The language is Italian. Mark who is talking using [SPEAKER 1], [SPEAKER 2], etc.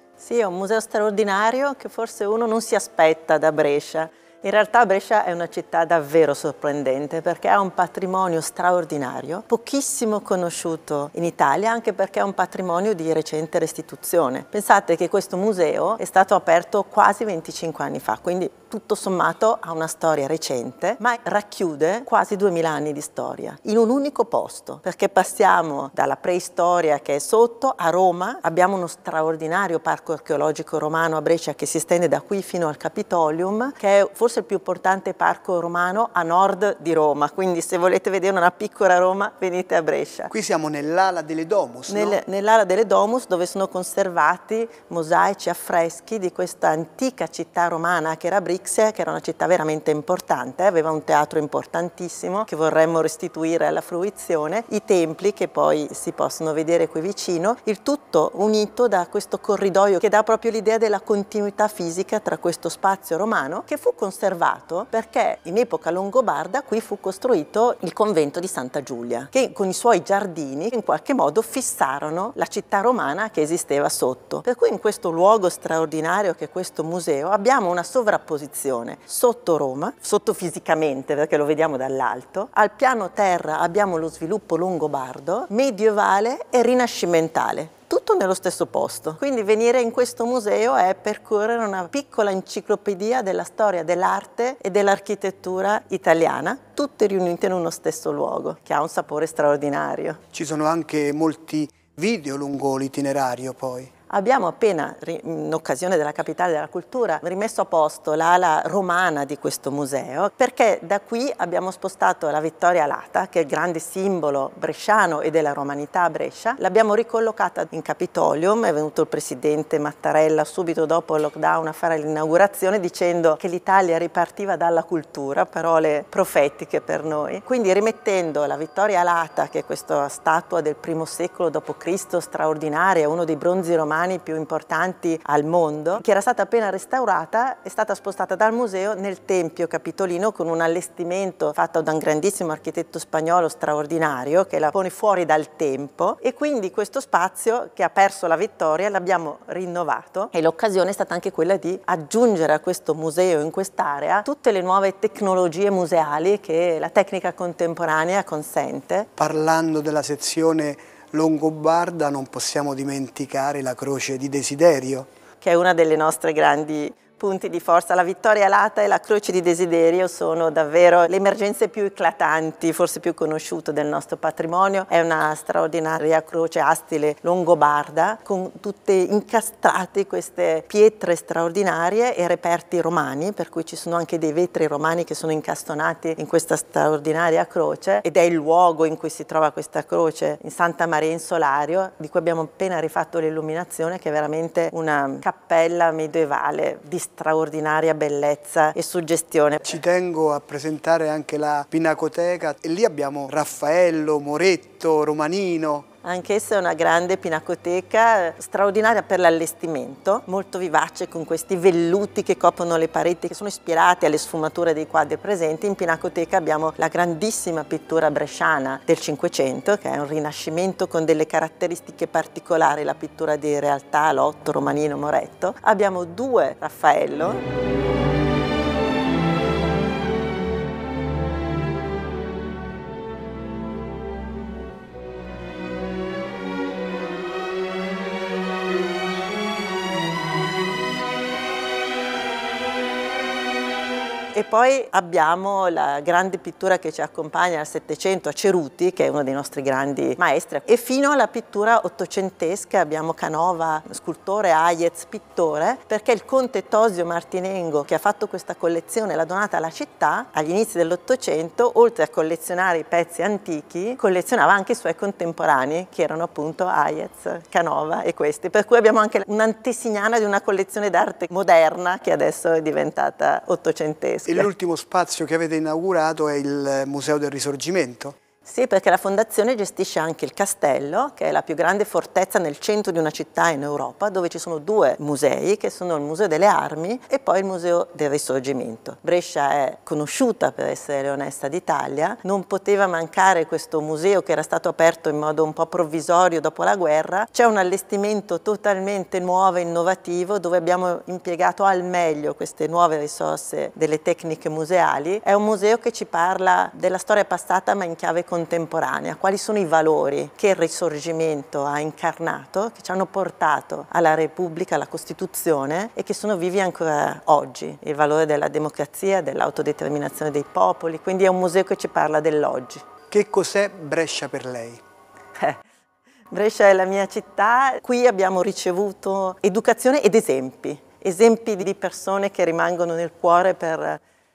[SPEAKER 1] Sì, è un museo straordinario che forse uno non si aspetta da Brescia. In realtà Brescia è una città davvero sorprendente perché ha un patrimonio straordinario, pochissimo conosciuto in Italia anche perché è un patrimonio di recente restituzione. Pensate che questo museo è stato aperto quasi 25 anni fa, quindi tutto sommato ha una storia recente, ma racchiude quasi 2000 anni di storia in un unico posto, perché passiamo dalla preistoria che è sotto a Roma, abbiamo uno straordinario parco archeologico romano a Brescia che si estende da qui fino al Capitolium, che è forse il più importante parco romano a nord di Roma, quindi se volete vedere una piccola Roma venite a Brescia.
[SPEAKER 2] Qui siamo nell'ala delle Domus,
[SPEAKER 1] Nel,
[SPEAKER 2] no?
[SPEAKER 1] Nell'ala delle Domus dove sono conservati mosaici, affreschi di questa antica città romana che era Brixia, che era una città veramente importante, aveva un teatro importantissimo che vorremmo restituire alla fruizione, i templi che poi si possono vedere qui vicino, il tutto unito da questo corridoio che dà proprio l'idea della continuità fisica tra questo spazio romano che fu conservato perché in epoca longobarda qui fu costruito il convento di Santa Giulia, che con i suoi giardini in qualche modo fissarono la città romana che esisteva sotto. Per cui in questo luogo straordinario che è questo museo abbiamo una sovrapposizione posizione sotto Roma, sotto fisicamente perché lo vediamo dall'alto, al piano terra abbiamo lo sviluppo longobardo, medievale e rinascimentale tutto nello stesso posto. Quindi venire in questo museo è percorrere una piccola enciclopedia della storia dell'arte e dell'architettura italiana, tutte riunite in uno stesso luogo, che ha un sapore straordinario.
[SPEAKER 2] Ci sono anche molti video lungo l'itinerario poi.
[SPEAKER 1] Abbiamo appena, in occasione della Capitale della Cultura, rimesso a posto l'ala romana di questo museo perché da qui abbiamo spostato la Vittoria Lata, che è il grande simbolo bresciano e della romanità a Brescia, l'abbiamo ricollocata in Capitolium, è venuto il presidente Mattarella subito dopo il lockdown a fare l'inaugurazione dicendo che l'Italia ripartiva dalla cultura, parole profetiche per noi. Quindi rimettendo la Vittoria Lata, che è questa statua del primo secolo d.C. straordinaria, uno dei bronzi romani più importanti al mondo, che era stata appena restaurata, è stata spostata dal museo nel Tempio Capitolino con un allestimento fatto da un grandissimo architetto spagnolo straordinario che la pone fuori dal tempo e quindi questo spazio che ha perso la Vittoria l'abbiamo rinnovato e l'occasione è stata anche quella di aggiungere a questo museo in quest'area tutte le nuove tecnologie museali che la tecnica contemporanea consente.
[SPEAKER 2] Parlando della sezione longobarda non possiamo dimenticare la croce di Desiderio.
[SPEAKER 1] Che è una delle nostre grandi punti di forza. La vittoria alata e la croce di desiderio sono davvero le emergenze più eclatanti, forse più conosciute del nostro patrimonio. È una straordinaria croce astile longobarda con tutte incastrate queste pietre straordinarie e reperti romani, per cui ci sono anche dei vetri romani che sono incastonati in questa straordinaria croce ed è il luogo in cui si trova questa croce in Santa Maria in Solario, di cui abbiamo appena rifatto l'illuminazione, che è veramente una cappella medievale di straordinaria bellezza e suggestione.
[SPEAKER 2] Ci tengo a presentare anche la Pinacoteca e lì abbiamo Raffaello, Moretto, Romanino,
[SPEAKER 1] Anch'essa è una grande pinacoteca straordinaria per l'allestimento, molto vivace con questi velluti che coprono le pareti che sono ispirati alle sfumature dei quadri presenti. In pinacoteca abbiamo la grandissima pittura bresciana del Cinquecento che è un rinascimento con delle caratteristiche particolari, la pittura di realtà, Lotto, Romanino, Moretto. Abbiamo due Raffaello. Poi abbiamo la grande pittura che ci accompagna al Settecento a Ceruti, che è uno dei nostri grandi maestri. E fino alla pittura ottocentesca abbiamo Canova, scultore, Aiez, pittore, perché il conte Tosio Martinengo, che ha fatto questa collezione, l'ha donata alla città agli inizi dell'Ottocento, oltre a collezionare i pezzi antichi, collezionava anche i suoi contemporanei, che erano appunto Aiez, Canova e questi. Per cui abbiamo anche un'antesignana di una collezione d'arte moderna che adesso è diventata ottocentesca.
[SPEAKER 2] L'ultimo spazio che avete inaugurato è il Museo del Risorgimento.
[SPEAKER 1] Sì, perché la Fondazione gestisce anche il castello, che è la più grande fortezza nel centro di una città in Europa, dove ci sono due musei, che sono il Museo delle Armi e poi il Museo del Risorgimento. Brescia è conosciuta per essere leonessa d'Italia, non poteva mancare questo museo che era stato aperto in modo un po' provvisorio dopo la guerra. C'è un allestimento totalmente nuovo e innovativo dove abbiamo impiegato al meglio queste nuove risorse delle tecniche museali. È un museo che ci parla della storia passata ma in chiave contemporanea, quali sono i valori che il risorgimento ha incarnato, che ci hanno portato alla Repubblica, alla Costituzione e che sono vivi ancora oggi, il valore della democrazia, dell'autodeterminazione dei popoli, quindi è un museo che ci parla dell'oggi.
[SPEAKER 2] Che cos'è Brescia per lei?
[SPEAKER 1] Brescia è la mia città, qui abbiamo ricevuto educazione ed esempi, esempi di persone che rimangono nel cuore per,